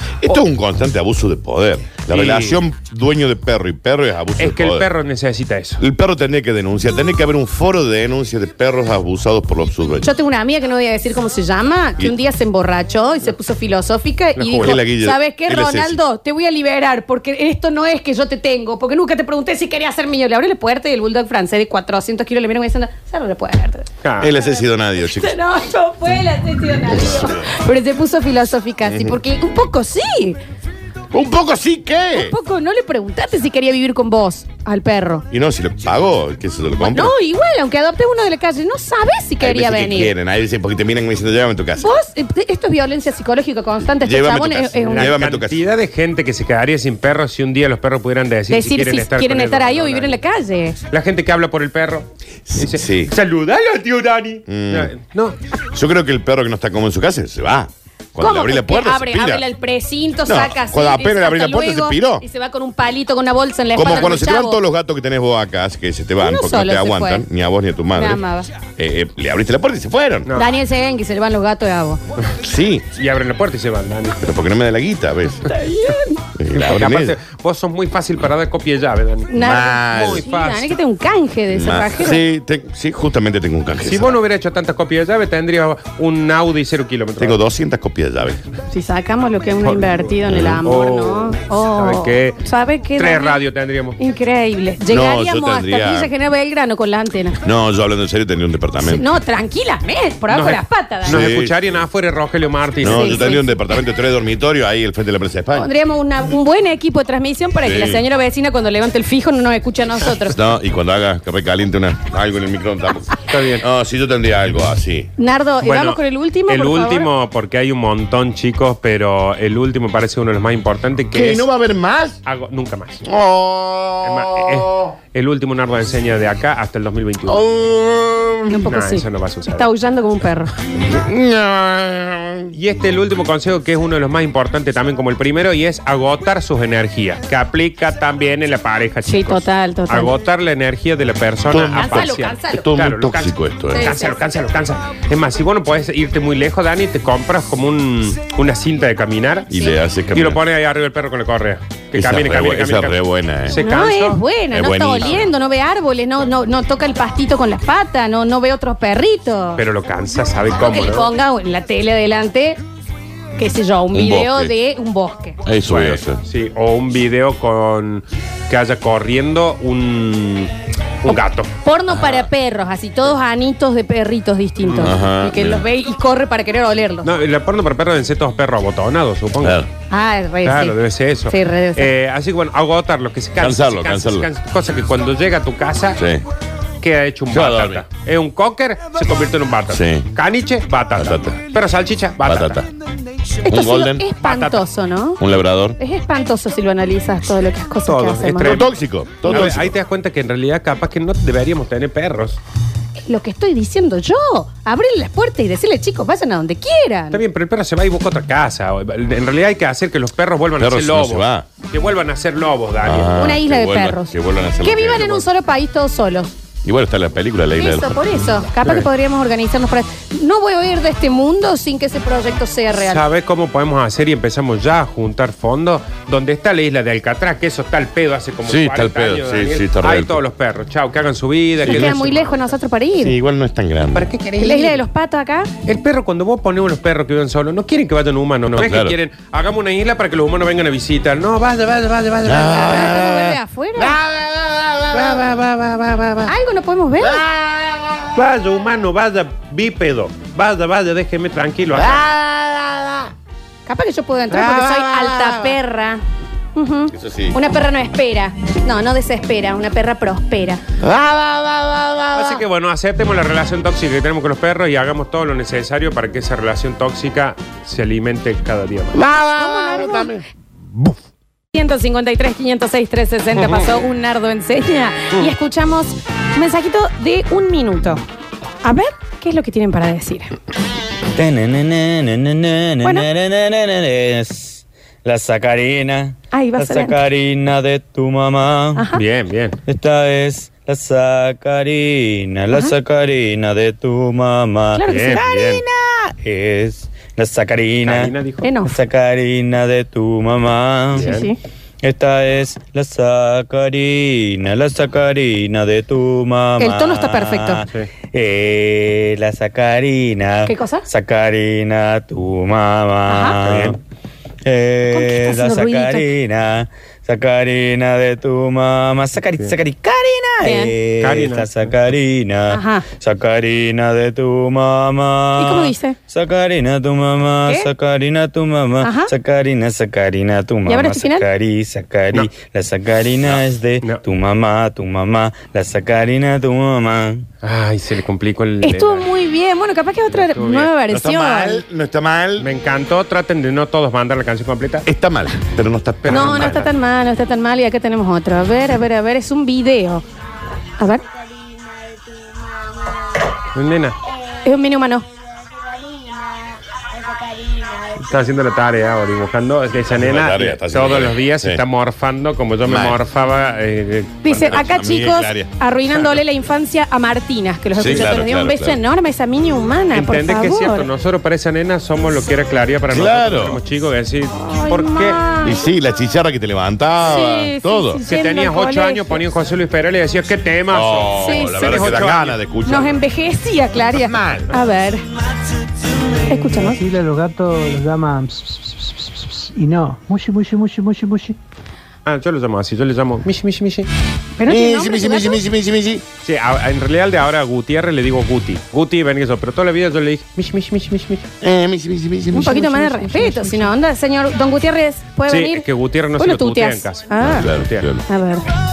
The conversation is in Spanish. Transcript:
Esto es un constante abuso de poder. La Sí. relación dueño de perro y perro es abuso Es de que el poder. perro necesita eso. El perro tendría que denunciar, tendría que haber un foro de denuncia de perros abusados por los subdueños. Yo tengo una amiga que no voy a decir cómo se llama, que Y- un día se emborrachó y se puso filosófica La y Julia. dijo, Es la Guille. ¿sabes qué, Es la Ceci. Ronaldo? Te voy a liberar porque esto no es que yo te tengo, porque nunca te pregunté si querías ser mío. Le abrió la puerta y el bulldog francés de 400 kilos le miró y me diciendo, cerra la puerta. Ah, Él ha sido nadie, chicos. No, no fue la sesión, amigo. Pero se puso filosófica así, porque un poco sí. Un poco sí Un que. poco no le preguntaste si quería vivir con vos al perro. Y no, si lo pagó, que se lo compra. No, igual, aunque adoptes uno de la calle, no sabes si Hay quería veces que venir. quieren, ahí dicen, porque te miran diciendo, llévame a tu casa. Vos, eh, esto es violencia psicológica constante. Este Llévame a chabón tu es, casa. es un- Llévame la Llévame a tu cantidad de gente que se quedaría sin perros si un día los perros pudieran decir, si decir quieren si estar, quieren con estar ellos, ahí o ¿no, vivir en Dani? la calle. La gente que habla por el perro. Sí, Dice, sí. Saludalo, tío Dani. Mm. No. Yo creo que el perro que no está como en su casa se va. Cuando le ¿Cómo abrí que la puerta, se abre, pira. abre el precinto, No, saca así, cuando dice, apenas le abrí "Hasta la puerta, se luego", piró. Y se va con un palito, con una bolsa en la espalda. Como cuando se te el van chavo. todos los gatos que tenés vos acá, así que se te van Uno porque no solo te se aguantan, fue. ni a vos ni a tu madre. Me amaba. Eh, eh, le abriste la puerta y se fueron. No. Daniel Seguén, que se le van los gatos de agua. Sí, Y abren la puerta y se van, Dani. pero porque no me da la guita Eh, a veces. Está bien. Porque aparte, vos sos muy fácil para dar copia y llave, Dani. Nada. Mal. Muy Sí, fácil. Daniel, que tengo un canje de esa pajera. sí, te- sí, justamente tengo un canje. Si esa. vos no hubieras hecho tantas copias de llave, tendrías un Audi 0 kilómetros. Tengo 200 copias de llave. Si sacamos lo que uno ha invertido en el amor, Oh, ¿no? Oh, ¿sabe qué? ¿Sabe qué? Tres Daniel? radios tendríamos. Increíble. No, yo Llegaríamos hasta tendría- Villa General Belgrano con la antena. No, yo hablando en serio tendría un Sí, departamento. no, tranquilamente, por abajo Nos- de las patas, Nos Daniel. Sí. escucharían afuera Rogelio Martínez. No, Sí, yo sí, tendría un sí. departamento de tres dormitorios ahí al frente de la Plaza de España. Pondríamos una- un buen equipo de transmisión para que Sí. la señora vecina cuando levante el fijo no nos escuche a nosotros. No, y cuando haga que recaliente una, algo en el microondas. Está bien. No, sí, yo tendría algo así. Nardo, eh, Bueno, vamos con el último. El por favor? último, porque hay un montón, chicos, pero el último parece uno de los más importantes que ¿Qué? es. ¿No va a haber más? Hago- nunca más. Es más, eh, Oh. es el último Nardo enseña de acá hasta el 2021. Oh. Un poco No, sí. eso no va a suceder. Está aullando como un perro. Y este es el último consejo que es uno de los más importantes también como el primero y es agotar sus energías, que aplica también en la pareja, Sí, chicos. total, total. Agotar la energía de la Todo muy persona a Cansalo, parcial. cansalo. Es todo Claro, muy lo tóxico cansa. esto, eh. Sí. Cánsalo, cánsalo, cánsalo. Es más, si vos no podés irte muy lejos, Dani, te compras como un, una cinta de caminar Y le haces y caminar. lo pones ahí arriba el perro con la correa. Que Esa camine, re camine, bu- esa camine. camine. re buena, eh. Se No cansó. es buena, Es no está buenísima. oliendo, no ve árboles, no, no, no toca el pastito con las patas, no, no ve otros perritos. Pero lo cansa, ¿sabe que cómo? le no? ponga en la tele adelante, qué sé yo, un, Un video bosque. de un bosque. Eso voy a Bueno, hacer. sí, o un video con que haya corriendo un, un gato. Porno para perros, así todos anitos de perritos distintos. Mm. Ajá, y que mira. los ve y corre para querer olerlos. No, la porno para perros deben ser todos perros abotonados, supongo. Claro. Ah, es re, Claro, sí. debe ser eso. Sí, re debe ser. Eh, así que bueno, agotarlo, que se cansa. Cansarlo, se cansa, se cansarlo. cansa. cosa que cuando llega a tu casa, Sí. queda hecho un Se va a batata. dormir. Es un cocker, se convierte en un batata. Sí. Caniche, batata. Batata. Pero salchicha, batata. Patata. Esto Un ha sido golden. espantoso, ¿no? Un labrador. Eh, Es espantoso si lo analizas todo lo que es cosas Todo, que es hacemos. tremendo. Tóxico. Todo A ver, tóxico. ahí te das cuenta que en realidad capaz que no deberíamos tener perros. Lo que estoy diciendo yo, abrir las puertas y decirle, chicos, vayan a donde quieran. Está bien, pero el perro se va y busca otra casa. En realidad hay que hacer que los perros vuelvan Perro, a ser si no lobos. se va. Que vuelvan a ser lobos, Daniel. Ah, Una isla que de vuelvan- perros. que vuelvan a hacer lo que- vivan en un solo país todos solos. Y bueno, está la película, la isla del Eso, por eso. Capaz que podríamos organizarnos para. No voy a ir de este mundo sin que ese proyecto sea real. ¿Sabes cómo podemos hacer? Y empezamos ya a juntar fondos. Donde está la isla de Alcatraz, que eso está al pedo hace como Sí, 40 está al pedo, años. sí, Daniel. sí, está re Hay al todos pedo. los perros. Chao, que hagan su vida. Y que queda no muy se- lejos de nosotros para ir. Sí, igual no es tan grande. ¿Para qué querés? La isla de los patos acá. El perro, cuando vos pones unos perros que viven solos, no quieren que vayan humanos. No, No, es que claro. quieren, hagamos una isla para que los humanos vengan a visitar. No, vaya, vaya, vaya, vaya. Ah. ¿Algo vuelve afuera? Vaya, va, va, va, va, va, va. ¿Algo no podemos ver? Ah. Vaya, humano, vaya, bípedo. Vaya, vaya, déjeme tranquilo. acá. Capaz que yo puedo entrar Ah. porque soy alta perra. Ujú. Eso sí. Una perra no espera. No, no desespera. Una perra prospera. Así que bueno, aceptemos la relación tóxica que tenemos con los perros y hagamos todo lo necesario para que esa relación tóxica se alimente cada día más. Ah, 153, 506, 360. Pasó un nardo enseña. Y escuchamos un mensajito de un minuto. A ver qué es lo que tienen para decir. Es La sacarina. Ahí va La saliendo. sacarina de tu mamá. Ajá. Bien, bien. Esta es la sacarina. La sacarina de tu mamá. Claro que sí. Bien, bien. Es la sacarina. Karina dijo. Eh, no. La sacarina de tu mamá. Sí, sí. Esta es la sacarina, la sacarina de tu mamá. El tono está perfecto. Sí. Eh, la sacarina. ¿Qué cosa? Sacarina, tu Ajá. mamá. Está bien. ¿Con qué Eh, está la haciendo ruidito? sacarina, sacarina de tu mamá. Sacari, sacari, carina. Bien. Eh, Carina. la sacarina, Ajá. sacarina de tu mamá. ¿Y cómo dice? Sacarina tu mamá, ¿Qué? sacarina tu mamá, Ajá. sacarina, sacarina tu mamá. ahora este final? Sacari, sacari, No. la sacarina es de No. tu mamá, tu mamá, la sacarina tu mamá. Ay, se le complicó el. Estuvo el- muy bien. Bueno, capaz que es otra Estuvo nueva No versión. está mal, no está Me mal. encantó. Traten de no todos mandar la canción completa. Está mal, pero no está Pero no, no no es está mala. tan mal, no está tan mal. Y acá tenemos otro. A ver, a ver, a ver. Es un video. A ver. Nena. Es un mini humano. Está haciendo la tarea o dibujando. Es que Esa haciendo la nena tarea, está haciendo todos la los tarea. días se Sí. está morfando como yo me Mal. morfaba. eh, eh, Dice, Cuando- acá a mí, chicos, Claria. arruinándole la infancia a Martinas, que los Sí, escucha todos claro, los días. Un claro, beso claro. enorme a esa mini humana, por ¿Entendés favor. que es cierto? Nosotros para esa nena somos lo que era Claria para Claro. nosotros. Éramos chicos que decir, Ay, ¿por qué? ma. Y sí, la chicharra que te levantaba, Sí, sí, todo. sí, sí. Que Yendo tenías al ocho colegio. años, ponían José Luis Perales y decías, ¿qué tema? Oh, Sí, la sí. verdad que Ocho da años. ganas de escuchar. Nos envejecía, Claria. Mal. A ver. Escuchamos. Sí, los gatos los llaman ps, ps, ps, ps, ps, ps, y no, mushi, mushi, mushi, mushi, mushi. Ah, yo lo llamo así, yo le llamo Mishi, Mishi, Mishi. Pero no tiene nombre, ese gato. Sí, a- a- en realidad al de ahora a Gutiérrez le digo Guti. Guti, ven eso. Pero toda la vida yo le dije Mishi, Mishi, Mishi, Mishi. Mishi. Eh, Un poquito más de respeto, si no, onda, señor Don Gutiérrez, ¿puede Sí, venir? es que Gutiérrez no Vos se lo lo tutean tuteas. casi. Ah, Claro, claro. a ver.